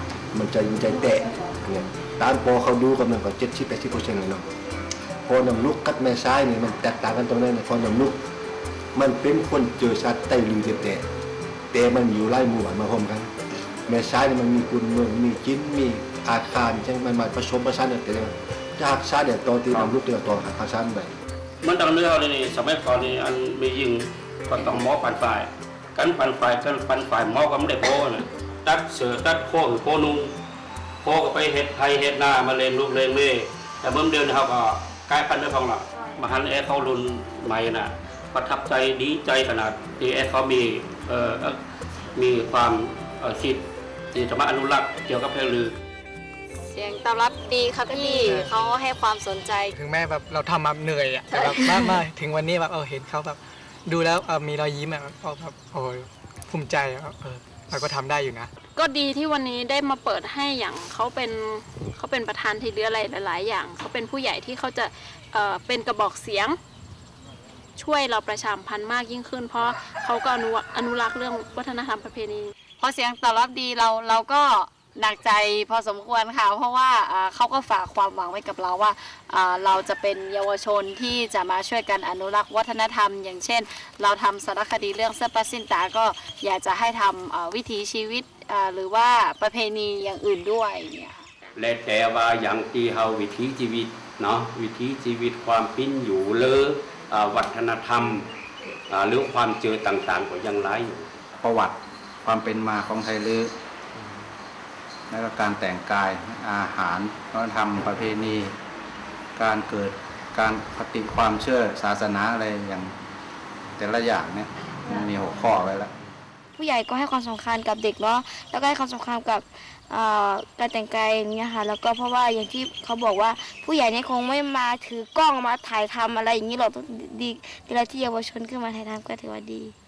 มันจะยิงใจแตะเนี่ยตามปอเขาดูกันมันก็เจ็ดสิบแปดสิบเปอร์เซ็นต์เลยเนาะพอนำลุกกับแม่ซ้ายนี่มันแตกต่างกันตรงนั้นเนี่ยพอนำลุกมันเป็นคนเจอชัดไตลือแต่แต่แต่มันอยู่ไล่หมู่บ้านมาพร้อมกัน แม่ซ้ายนี่มันมีกุลเมืองมีจิ้นมีอาคารใช่ไหมมันมาผสมผสานกันแต่เนี่ยจากซ้ายเนี่ยต่อตีนำลุกเดียวต่ออาคารไปมันดังเนื้อเลยนี่สมัยก่อนนี่อันมียิงก็ต้องหมอปันฝ่าย กันปันฝ่ายกันปันฝ่ายหมอก็ไม่ได้โพนะตัดเสือตัดโคหรือโคนุงโคก็ไปเห็ดไทยเห็ดหน้ามาเลงลูกเลงเล่แต่เมื่อเดือนเขาก็กลายพันธุ์ไปพองละมาหันแอร์เขารุนใหม่น่ะประทับใจดีใจขนาดที่แอร์เขามีเอ่อเอ่อมีความเอ่อคิดที่จะมาอนุรักษ์เกี่ยวกับเพลงลือเสียงตอบรับดีครับพี่เขาให้ความสนใจ ถึงแม้แบบเราทำมาเหนื่อยอะแต่แบบมามาถึงวันนี้แบบเออเห็นเขาแบบ ดูแล้วเออมีรอยยิ้มอะเออแบบโอ้ยภูมิใจอะแบบเออเราก็ทำได้อยู่นะ ก็ดีที่วันนี้ได้มาเปิดให้อย่างเขาเป็นเขาเป็นประธานที่เรืออะไรหลาย ๆ อย่างเขาเป็นผู้ใหญ่ที่เขาจะเอ่อเป็นกระบอกเสียง ช่วยเราประชาสัมพันธ์มากยิ่งขึ้น เพราะเขาก็อนุอนุรักษ์เรื่องวัฒนธรรมประเพณี พอเสียงตอบรับดีเราเราก็ หนักใจพอสมควรค่ะ เพราะว่าอ่าเขาก็ฝากความหวังไว้กับเราว่าอ่าเราจะเป็นเยาวชนที่จะมาช่วยกันอนุรักษ์วัฒนธรรม อย่างเช่น เราทำสารคดีเรื่องเสื้อปัสสินตาก็อยากจะให้ทำอ่าวิถีชีวิตอ่าหรือว่าประเพณีอย่างอื่นด้วยเนี่ยค่ะและแต่ว่าอย่างที่เฮาวิถีชีวิตเนาะวิถีชีวิตความปิ้นอยู่หรืออ่าวัฒนธรรมอ่าหรือความเจอต่างๆก็ยังหลายอยู่ประวัติความเป็นมาของไทยลือ แล้วก็การแต่งกายอาหารวัฒนธรรมประเพณี การเกิดการปฏิความเชื่อศาสนาอะไรอย่างแต่ละอย่างเนี่ยมันมีหัวข้อไว้แล้วผู้ใหญ่ก็ให้ความสำคัญกับเด็กเนาะแล้วก็ให้ความสำคัญกับเอ่อการแต่งกายอย่างเงี้ยค่ะแล้วก็เพราะว่าอย่างที่เขาบอกว่าผู้ใหญ่เนี่ยคงไม่มาถือกล้องมาถ่ายทำอะไรอย่างนี้หรอกต้องดีดีแล้วที่เยาวชนขึ้นมาถ่ายทำก็ถือว่าดี